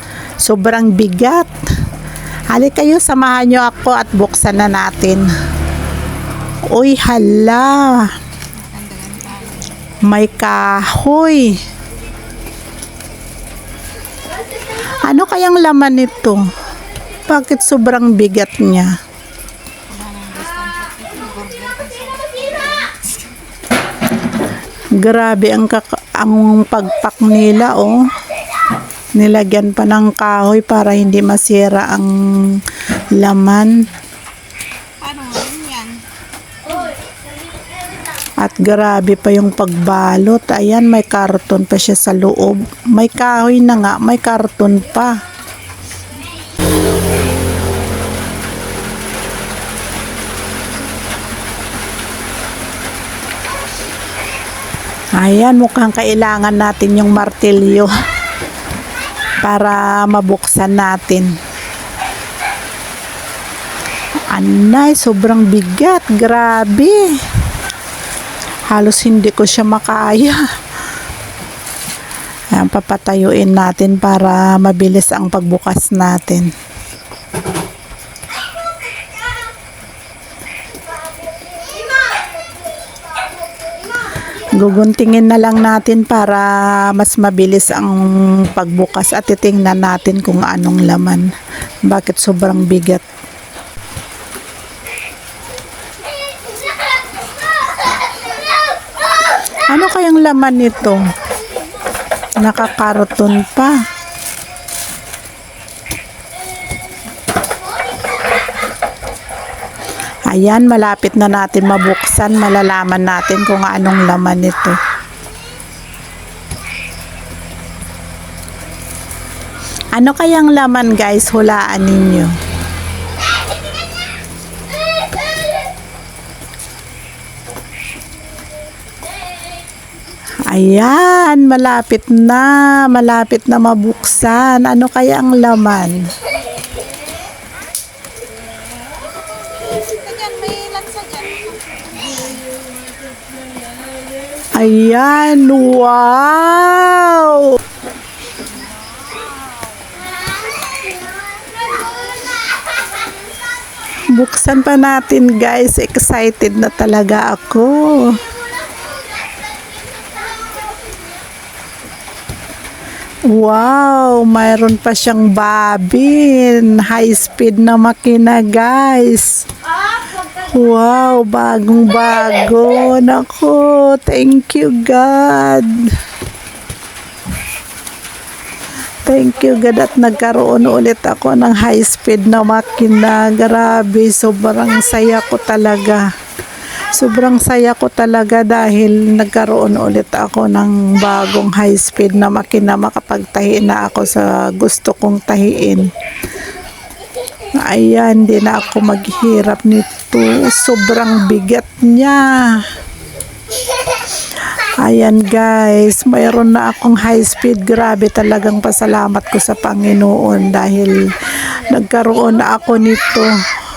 Sobrang bigat. Hali kayo samahan nyo ako at buksan na natin. Uy, hala. May kahoy. Ano kayang laman nito? Bakit sobrang bigat niya? Grabe ang kaka- ang pagpak nila oh. Nilagyan pa ng kahoy para hindi masira ang laman. Ano? At grabe pa yung pagbalot. Ayan, may karton pa siya sa loob. May kahoy na nga, may karton pa. Ayan, mukhang kailangan natin yung martilyo para mabuksan natin. Anay, sobrang bigat. Grabe. Halos hindi ko siya makaya. Ayan, papatayuin natin para mabilis ang pagbukas natin. Guguntingin na lang natin para mas mabilis ang pagbukas at titingnan natin kung anong laman. Bakit sobrang bigat. Ano kayang laman nito? Nakakarton pa. Ayan, malapit na natin mabuksan. Malalaman natin kung anong laman nito. Ano kayang laman guys? Hulaan ninyo. Ayan, malapit na. Malapit na mabuksan. Ano kaya ang laman? Ayan, wow! Buksan pa natin guys. Excited na talaga ako. Wow, mayroon pa siyang babin. High speed na makina guys. Wow, bagong bago. Nako, thank you God. Thank you God at nagkaroon ulit ako ng high speed na makina. Grabe, sobrang saya ko talaga. Sobrang saya ko talaga dahil nagkaroon ulit ako ng bagong high speed na makina. Makapagtahi na ako sa gusto kong tahiin. Ayan, di na ako maghirap nito. Sobrang bigat niya. Ayan guys, mayroon na akong high speed. Grabe talagang pasalamat ko sa Panginoon dahil nagkaroon na ako nito.